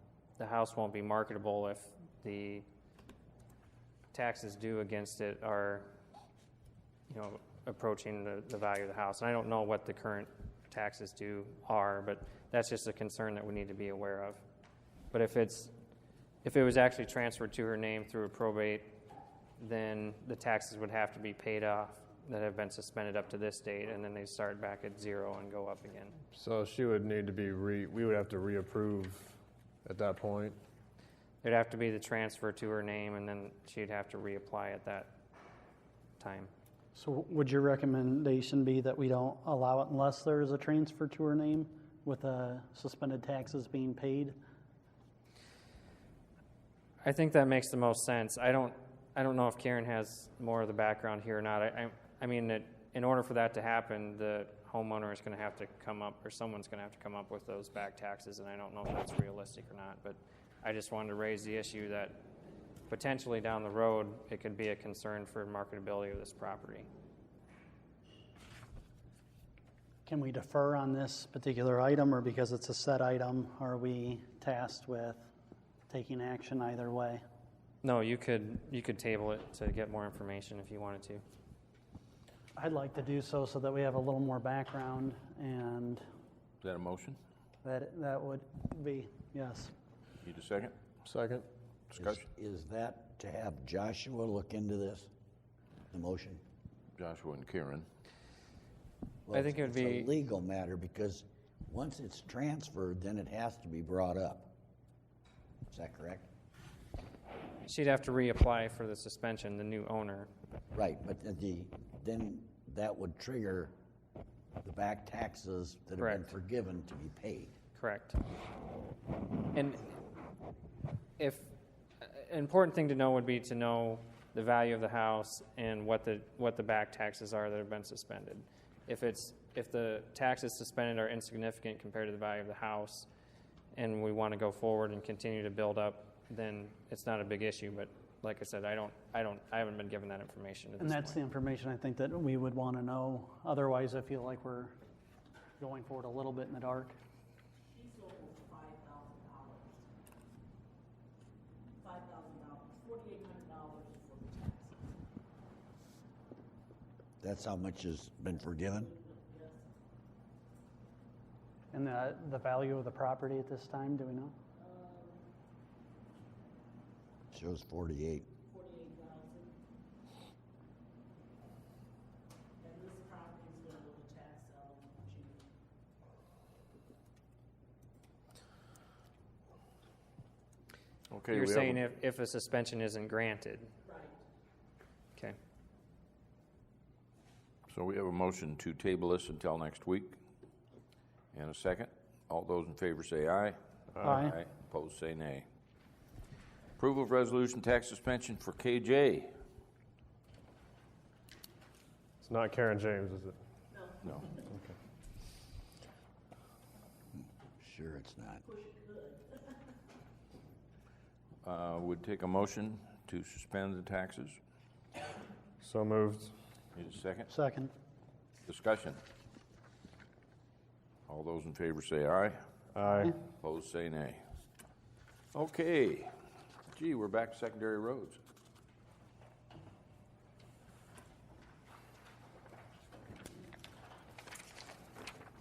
the house won't be marketable if the taxes due against it are, you know, approaching the, the value of the house. And I don't know what the current taxes due are, but that's just a concern that we need to be aware of. But if it's, if it was actually transferred to her name through a probate, then the taxes would have to be paid off that have been suspended up to this date, and then they start back at zero and go up again. So she would need to be re, we would have to reapprove at that point. It'd have to be the transfer to her name, and then she'd have to reapply at that time. So would your recommendation be that we don't allow it unless there is a transfer to her name with uh, suspended taxes being paid? I think that makes the most sense. I don't, I don't know if Karen has more of the background here or not. I, I, I mean, that in order for that to happen, the homeowner is going to have to come up, or someone's going to have to come up with those back taxes, and I don't know if that's realistic or not. But I just wanted to raise the issue that potentially down the road, it could be a concern for marketability of this property. Can we defer on this particular item, or because it's a set item, are we tasked with taking action either way? No, you could, you could table it to get more information if you wanted to. I'd like to do so so that we have a little more background, and Is that a motion? that, that would be, yes. Need a second? Second? Is- Discussion? Is that to have Joshua look into this, the motion? Joshua and Karen. Well, think it would it's a be- legal matter, because once it's transferred, then it has to be brought up. Is that correct? She'd have to reapply for the suspension, the new owner. Right, but the- the, then that would trigger the back taxes that have been Correct. forgiven to be paid. Correct. And if, an important thing to know would be to know the value of the house and what the, what the back taxes are that have been suspended. If it's, if the taxes suspended are insignificant compared to the value of the house, and we want to go forward and continue to build up, then it's not a big issue, but like I said, I don't, I don't, I haven't been given that information at And this that's the point. information I think that we would want to know. Otherwise, I feel like we're going forward a little bit in the dark. She's over five thousand dollars. Five thousand dollars, forty-eight hundred dollars for the taxes. That's how much has been forgiven? And the, the value of the property at this time, do we know? Shows 48. And this property's gonna go to tax sale in June. Okay. You're we have a- saying if, if a suspension isn't granted, Right. okay? So we have a motion to table this until next week. And a second. All those in favor say aye. Aye. Opposed, say nay. Approval of resolution tax suspension for KJ. It's not Karen James, is it? No. Sure it's not. Uh, Would take a motion to suspend the taxes. So moved. Need a second? Second. Discussion. All those in favor say aye. Aye. Opposed, say nay. Okay. Gee, we're back to secondary roads.